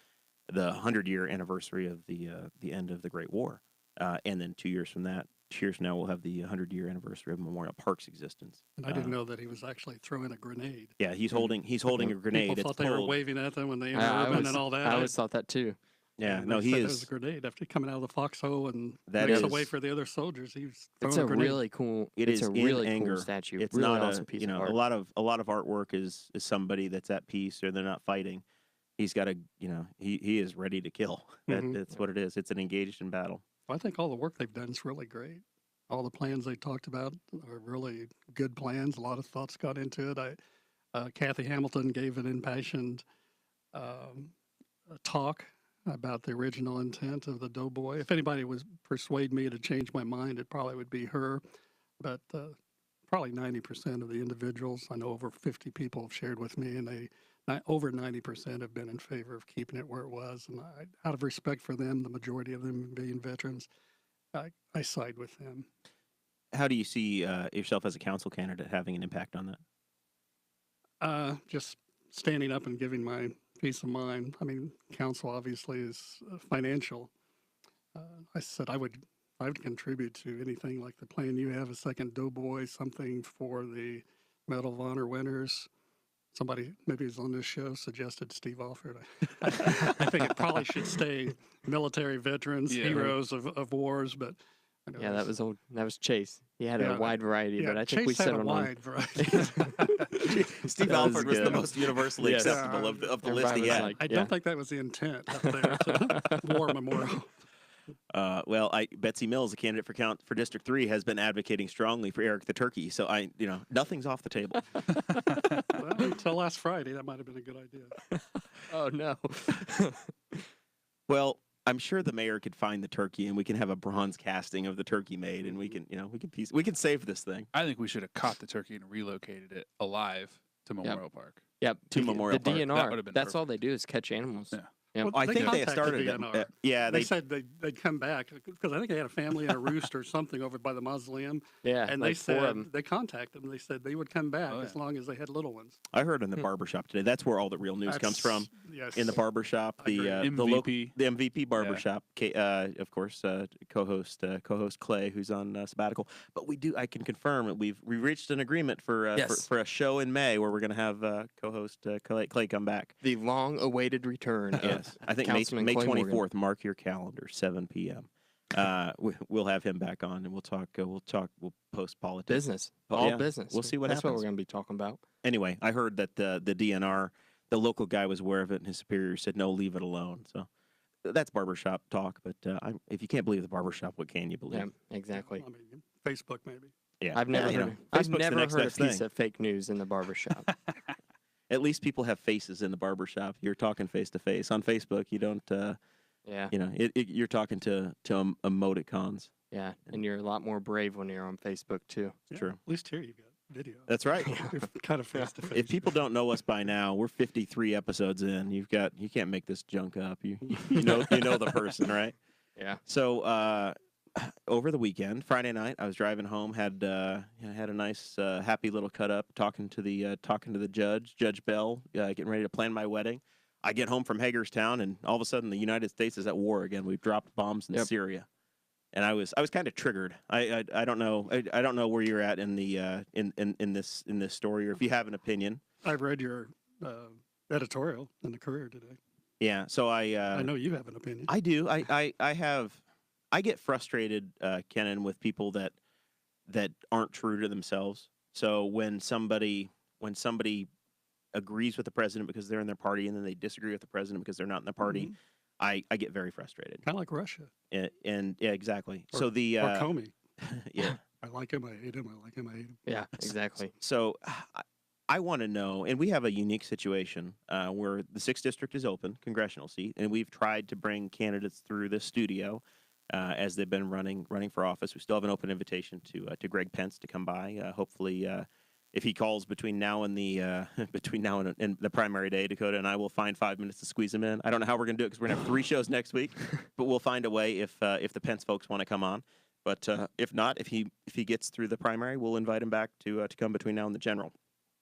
the 100 year anniversary of the uh, the end of the Great War. Uh, and then two years from that, two years from now, we'll have the 100 year anniversary of Memorial Park's existence. I didn't Uh, know that he was actually throwing a grenade. Yeah, he's holding he's holding a grenade. People It's thought they were pulled. waving at them when they I- entered I urban was- and all that. I always thought that too. yeah, And no, they he said There was is. a grenade after coming out of the foxhole and That makes a way is- for the other soldiers. He's It's throwing a a grenade. really cool. It it's is a in really anger. cool statue. It's really not awesome a piece you of know art. a lot of a lot of artwork is is somebody that's at peace or they're not fighting. He's got a you know he he is ready to kill. That, Mhm. That's what it is. It's an engaged in battle. I think all the work they've done is really great. All the plans they talked about are really good plans. A lot of thoughts got into it. I, uh, Kathy Hamilton gave an impassioned um, uh, talk about the original intent of the Doughboy. If anybody was persuade me to change my mind, it probably would be her. But uh, probably ninety percent of the individuals I know, over fifty people, have shared with me, and they ni- over ninety percent have been in favor of keeping it where it was. And I, out of respect for them, the majority of them being veterans, I, I side with them. How do you see uh, yourself as a council candidate having an impact on that? Uh, just standing up and giving my peace of mind. I mean, council obviously is uh, financial. Uh, I said I would, I would contribute to anything like the plan you have, a second Doughboy, something for the Medal of Honor winners. Somebody maybe who's on this show suggested Steve Alford. I think it probably should stay military veterans, Yeah. heroes of, of wars, but. I know Yeah, that there's- was old. That was Chase. He had Yeah. a wide variety, yeah, but I think we Chase had a settled on wide variety. That Steve was Alford was the good. most universally Yes. acceptable of the, of the list Everybody he was had. like, I yeah. don't think that was the intent up there. to War memorial. Uh, well, I Betsy Mills, a candidate for count for District Three, has been advocating strongly for Eric the Turkey. So I you know nothing's off the table. Well, until last Friday, that might have been a good idea. Oh no. well, I'm sure the mayor could find the turkey, and we can have a bronze casting of the turkey made, and we can you know we can piece we can save this thing. I think we should have caught the turkey and relocated it alive to Memorial Park. yep. To we could- Memorial The Park. That DNR. would've been That's all they do is catch animals. Yeah. Yep. Well, I think they contacted started. At, DNR. uh, yeah, they, they said they'd, they'd come back because I think they had a family and a roost or something over by the mausoleum, Yeah. and they like four of said 'em. they contacted them. They said they would come back Oh, as yeah. long as they had little ones. I heard in the Hmm. barber shop today. That's where all the real news comes from. That's- Yes. In the barber shop, the Agreed. uh, MVP. the local the MVP barbershop, K uh, of course, uh, co-host uh, co-host Clay, who's on uh, sabbatical. But we do, I can confirm that we've we reached an agreement for uh, for, Yes. for a show in May where we're going to have uh, co-host uh, Clay, Clay come back. the long-awaited return. of- Yes, I think May, Councilman May Clay Morgan. 24th. Mark your calendar, 7 p.m. Uh, we, we'll have him back on, and we'll talk. Uh, we'll talk. We'll post politics. Business. Well, all yeah, business. we'll see what That's what happens. we're going to be talking about. Anyway, I heard that the the DNR, the local guy was aware of it, and his superior said, "No, leave it alone." So th- that's barbershop talk. But uh, I'm, if you can't believe the barbershop, what can you believe? Yeah. Exactly. I mean, Facebook maybe. Yeah, I've never you know, heard. I've Facebook's the never next heard a best piece thing. of fake news in the barber shop. At least people have faces in the barbershop. You're talking face to face on Facebook. You don't, uh, yeah. you know, it, it, you're talking to to em- emoticons. Yeah. And you're a lot more brave when you're on Facebook too. Yeah, True. At least here you've got video. That's right. You're kind of face to face. if people don't know us by now, we're 53 episodes in. You've got you can't make this junk up. You you know you know the person, right? Yeah. So uh, over the weekend, Friday night, I was driving home. had uh, you know, had a nice, uh, happy little cut up talking to the uh, talking to the judge, Judge Bell, uh, getting ready to plan my wedding. I get home from Hagerstown, and all of a sudden, the United States is at war again. We've dropped bombs in Yep. Syria, and I was I was kind of triggered. I, I I don't know I, I don't know where you're at in the uh, in, in in this in this story, or if you have an opinion. I've read your uh, editorial in the Courier today. Yeah. So I uh, I know you have an opinion. I do. I, I, I have. I get frustrated, uh, Kenan, with people that that aren't true to themselves. So when somebody when somebody agrees with the president because they're in their party, and then they disagree with the president because they're not in the Mm-hmm. party, I, I get very frustrated. kind of like Russia And, and yeah, exactly. so Or- the or uh, Comey. yeah, I like him. I hate him. I like him. I hate him. Yeah. Exactly. So I, I want to know, and we have a unique situation uh, where the sixth district is open, congressional seat, and we've tried to bring candidates through this studio uh, as they've been running running for office. We still have an open invitation to uh, to Greg Pence to come by. Uh, hopefully, uh, if he calls between now and the uh, between now and, and the primary day, Dakota and I will find five minutes to squeeze him in. I don't know how we're gonna do it because we're gonna have three shows next week, but we'll find a way if uh, if the Pence folks want to come on. But uh, if not, if he if he gets through the primary, we'll invite him back to uh, to come between now and the general.